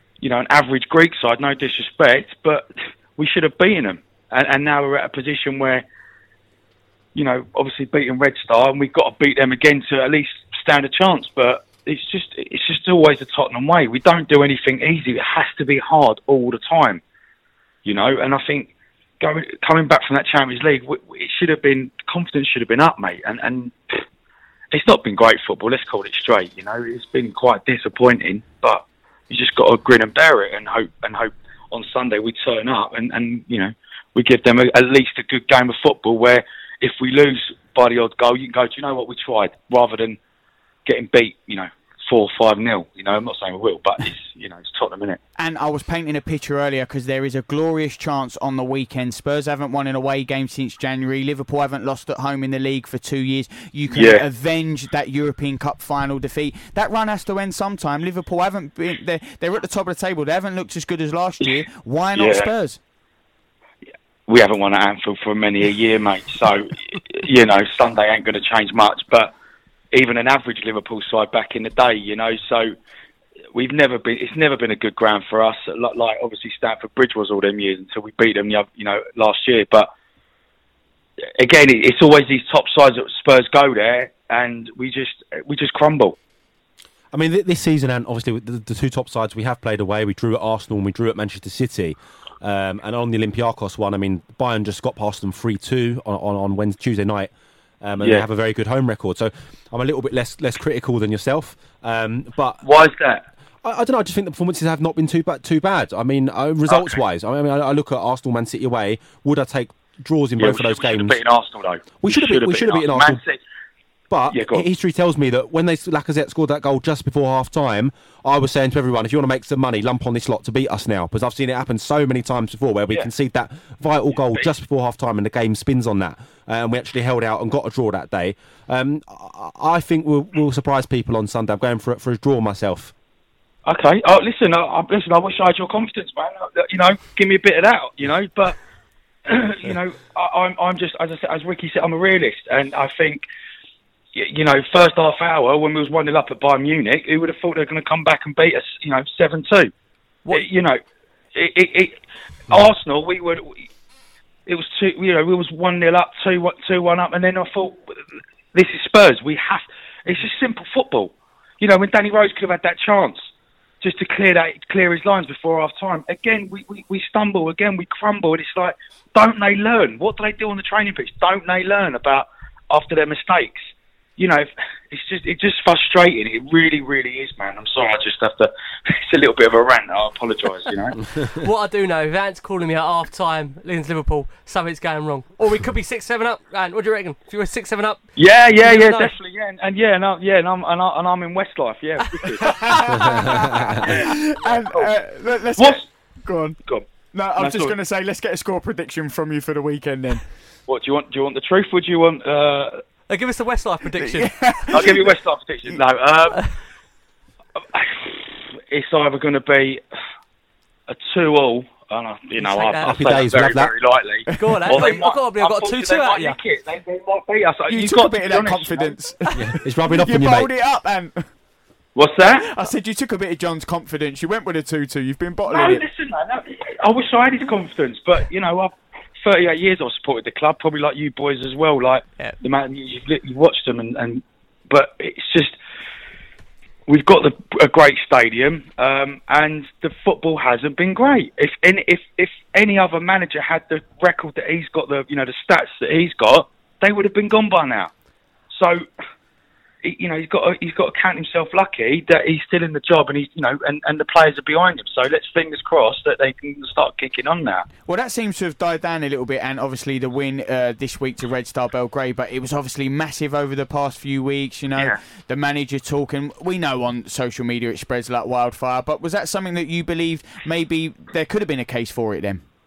you know an average Greek side. No disrespect, but we should have beaten them. And, and now we're at a position where you know, obviously beating Red Star, and we've got to beat them again to at least stand a chance. But it's just it's just always the Tottenham way. We don't do anything easy. It has to be hard all the time. You know, and I think going coming back from that Champions League, it should have been confidence should have been up, mate. And and it's not been great football. Let's call it straight. You know, it's been quite disappointing, but you just got to grin and bear it and hope and hope on Sunday we turn up and and you know we give them a, at least a good game of football where if we lose by the odd goal, you can go, do you know what we tried, rather than getting beat, you know, four, five nil. You know, I'm not saying we will, but it's you know, it's Tottenham, is it? And I was painting a picture earlier because there is a glorious chance on the weekend. Spurs haven't won an away game since January. Liverpool haven't lost at home in the league for two years. You can Yeah. avenge that European Cup final defeat. That run has to end sometime. Liverpool haven't been. They're, they're at the top of the table. They haven't looked as good as last year. Why not Yeah. Spurs? We haven't won at Anfield for many a year, mate. So, you know, Sunday ain't going to change much. But even an average Liverpool side back in the day, you know, so we've never been. It's never been a good ground for us. Like, obviously Stamford Bridge was all them years until we beat them, you know, last year. But again, it's always these top sides that Spurs go there, and we just we just crumble. I mean, this season, and obviously the two top sides we have played away. We drew at Arsenal and we drew at Manchester City. Um, and on the Olympiacos one, I mean, Bayern just got past them 3 2 on, on, on Wednesday, Tuesday night. Um, and Yeah. they have a very good home record. So I'm a little bit less less critical than yourself. Um, but Why is that? I, I don't know. I just think the performances have not been too bad. Too bad. I mean, uh, results wise, I mean, I, I look at Arsenal, Man City away. Would I take draws in Yeah, both of those should- we should have beaten Arsenal though. We should have beat- we should have beaten Arsenal. Man City- But Yeah, history tells me that when they Lacazette scored that goal just before half time, I was saying to everyone, if you want to make some money, lump on this lot to beat us now. Because I've seen it happen so many times before where we Yeah. concede that vital goal just before half time and the game spins on that. Uh, and we actually held out and got a draw that day. Um, I, think we'll, we'll surprise people on Sunday. I'm going for, for a draw myself. Okay. Oh, listen. I, I, listen. I wish I had your confidence, man. Uh, You know, give me a bit of that. You know, but you know, I, I'm, I'm just as I said, as Ricky said, I'm a realist, and I think, you know, first half hour when we was one 0 up at Bayern Munich, who would have thought they were going to come back and beat us? You know, seven two. You know, it, it, it, Arsenal, we were. It was two. You know, we was one 0 up, two one, two one up, and then I thought, this is Spurs. We have. It's just simple football. You know, when Danny Rose could have had that chance just to clear that clear his lines before half time. Again, we, we, we stumble. Again, we crumble. And it's like, don't they learn? What do they do on the training pitch? Don't they learn about after their mistakes? You know, it's just it's just frustrating. It really, really is, man. I'm sorry. I just have to. It's a little bit of a rant. I apologise. You know. what I do know, if Ant's calling me at half time against Liverpool, something's going wrong. Or we could be 6 7 up. Ant, what do you reckon? If you were 6 7 up? Yeah, yeah, you yeah, know. definitely, yeah, and, and yeah, and I, yeah, and I'm and, I, and I'm in Westlife, yeah. wicked. and, uh, let, us What's- get, go on. Go on. No, I'm No, just going to say, let's get a score prediction from you for the weekend then. What do you want? Do you want the truth? Would you want? Uh, Uh, give us the Westlife prediction. I'll give you Westlife prediction. No, um, it's either going to be a two-all. And I, you know, I, that. I Happy say that days, very, love that. very lightly. Go on, Ant. Or they I've got to be- I've got I two-two they out of you. nick it. They, they might beat us. You You've took got a bit to of be that honest, you know. confidence. It's rubbing off you on you, bottled mate. it up, and What's that? I said you took a bit of John's confidence. You went with a two-two. You've been No, bottling it. listen, man. no, I wish I had his confidence, but you know, I've 38 years I've supported the club, probably like you boys as well. Like Yeah. the man you, you've, you've watched them, and, and but it's just we've got the, a great stadium, um, and the football hasn't been great. If any, if if any other manager had the record that he's got, the you know the stats that he's got, they would have been gone by now. So. You know he's got to, he's got to count himself lucky that he's still in the job and he's you know and, and the players are behind him. So let's fingers crossed that they can start kicking on now. Well, that seems to have died down a little bit, and obviously the win uh, this week to Red Star Belgrade, but it was obviously massive over the past few weeks. You know, Yeah. the manager talking. We know on social media it spreads like wildfire, but was that something that you believed maybe there could have been a case for it then?